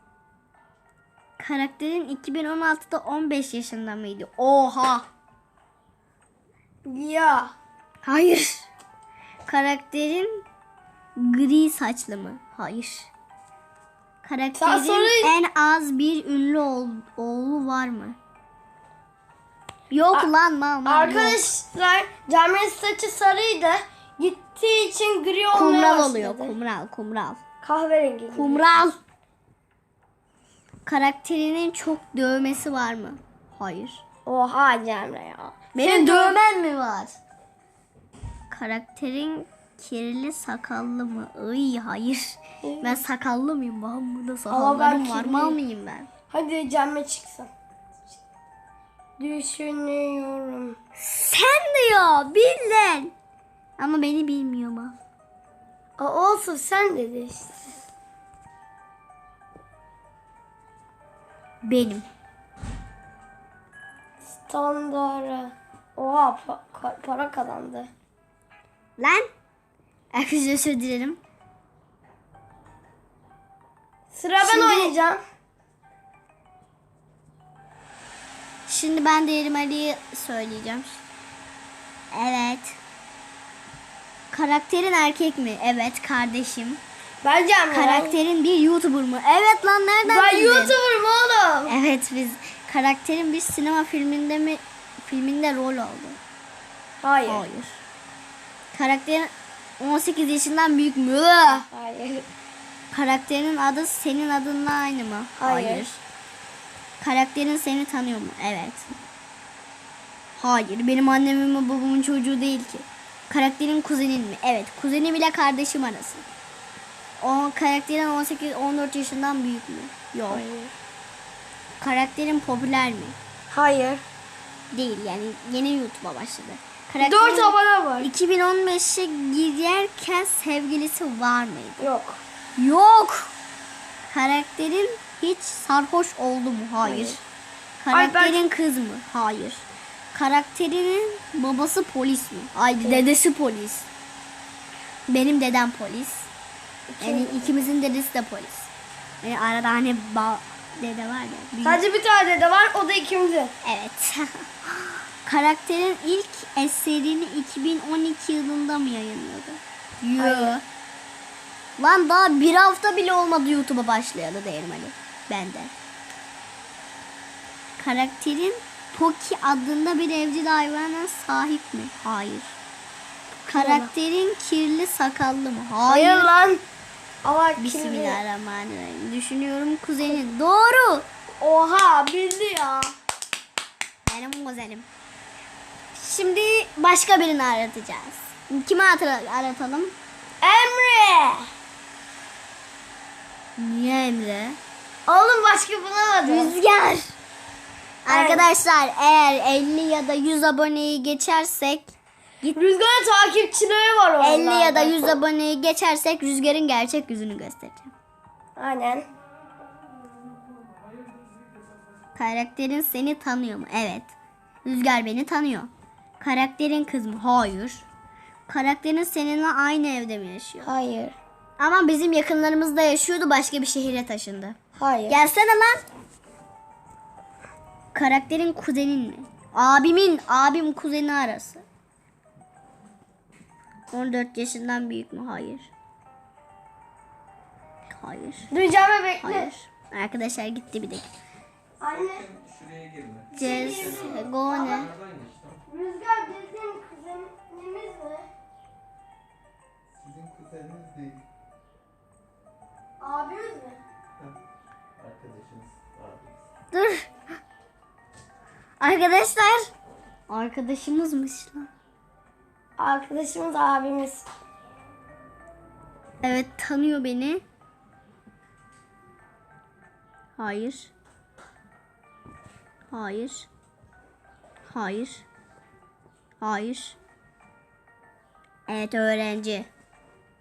Karakterin 2016'da 15 yaşında mıydı? Oha. ya. Hayır. Karakterin gri saçlı mı? Hayır. Karakterin soruyu- en az bir ünlü oğlu, oğlu var mı? Yok lan mal mal. yok. Arkadaşlar Cemre'nin saçı sarıydı. Gittiği için gri olmaya Kumral başladı. oluyor. Kumral, kumral. Kahverengi. gibi. Kumral. Karakterinin çok dövmesi var mı? Hayır. Oha Cemre ya. Benim dövmem mi var? Karakterin kirli sakallı mı? Ay hayır. Ben sakallı mıyım? Ben burada sakallarım var. kirli. Mal mıyım ben? Hadi Cemre çıksın. Düşünüyorum. Sen diyor. Bildin. Ama beni bilmiyor mu? Aa, olsun sen dedi işte. Benim. Standart. Oha pa- ka- para kazandı. Lan. Arkadaşlar özür dilerim. Sıra ben Şimdi- oynayacağım. Şimdi ben Değerim Ali'yi söyleyeceğim. Evet. Karakterin erkek mi? Evet kardeşim. Ben Cemre. Karakterin bir YouTuber mu? Evet lan nereden Ben bildin? YouTuber'ım oğlum. Evet biz karakterin bir sinema filminde mi filminde rol aldı. Hayır. Hayır. Karakterin 18 yaşından büyük mü? Hayır. Karakterin adı senin adınla aynı mı? Hayır. Karakterin seni tanıyor mu? Evet. Hayır. Benim annemin ve babamın çocuğu değil ki. Karakterin kuzenin mi? Evet. Kuzeni bile kardeşim arası. O karakterin 18-14 yaşından büyük mü? Yok. Hayır. Karakterin popüler mi? Hayır. Değil yani yeni YouTube'a başladı. 4 Karakterin abone var. 2015'e girerken sevgilisi var mıydı? Yok. Yok. Karakterin hiç sarhoş oldu mu? Hayır. Hayır. Karakterin kız mı? Hayır. Karakterinin babası polis mi? Hayır, dedesi polis. Benim dedem polis. Yani ikimizin dedesi de polis. Yani arada hani ba dede var ya. büyük- Sadece bir tane de var o da ikimizin. Evet. Karakterin ilk eserini 2012 yılında mı yayınladı? Hayır. Lan daha bir hafta bile olmadı YouTube'a başlayalı değerim Ali. Ben de. Karakterin Poki adında bir evcil hayvana sahip mi? Hayır. Karakterin kirli sakallı mı? Hayır. Hayır lan. Kim bilir. Bismillahirrahmanirrahim. Düşünüyorum kuzenin. Doğru. Oha bildi ya. Benim kuzenim. Şimdi başka birini aratacağız. Kimi ara- aratalım? Emre. Niye Emre? Oğlum başka bulamadım. Rüzgar. Arkadaşlar eğer 50 ya da 100 aboneyi geçersek Rüzgar'ın takipçileri var orada. 50 ya da 100 aboneyi geçersek Rüzgar'ın gerçek yüzünü göstereceğim. Aynen. Karakterin seni tanıyor mu? Evet. Rüzgar beni tanıyor. Karakterin kız mı? Hayır. Karakterin seninle aynı evde mi yaşıyor? Hayır. Ama bizim yakınlarımızda yaşıyordu başka bir şehire taşındı. Hayır. Gelsene lan. Karakterin kuzenin mi? Abimin, abim kuzeni arası. 14 yaşından büyük mü? Hayır. Hayır. Duyacağımı bekle. Hayır. Arkadaşlar gitti bir dakika. Anne. Şuraya girme. Cesgone. Rüzgar bizim kuzenimiz mi? Sizin kuzeniniz değil. Abimiz mi? Arkadaşınız. Abiniz. Dur. Arkadaşlar. Arkadaşımızmış lan. Arkadaşımız abimiz. Evet tanıyor beni. Hayır. Hayır. Hayır. Hayır. Evet öğrenci.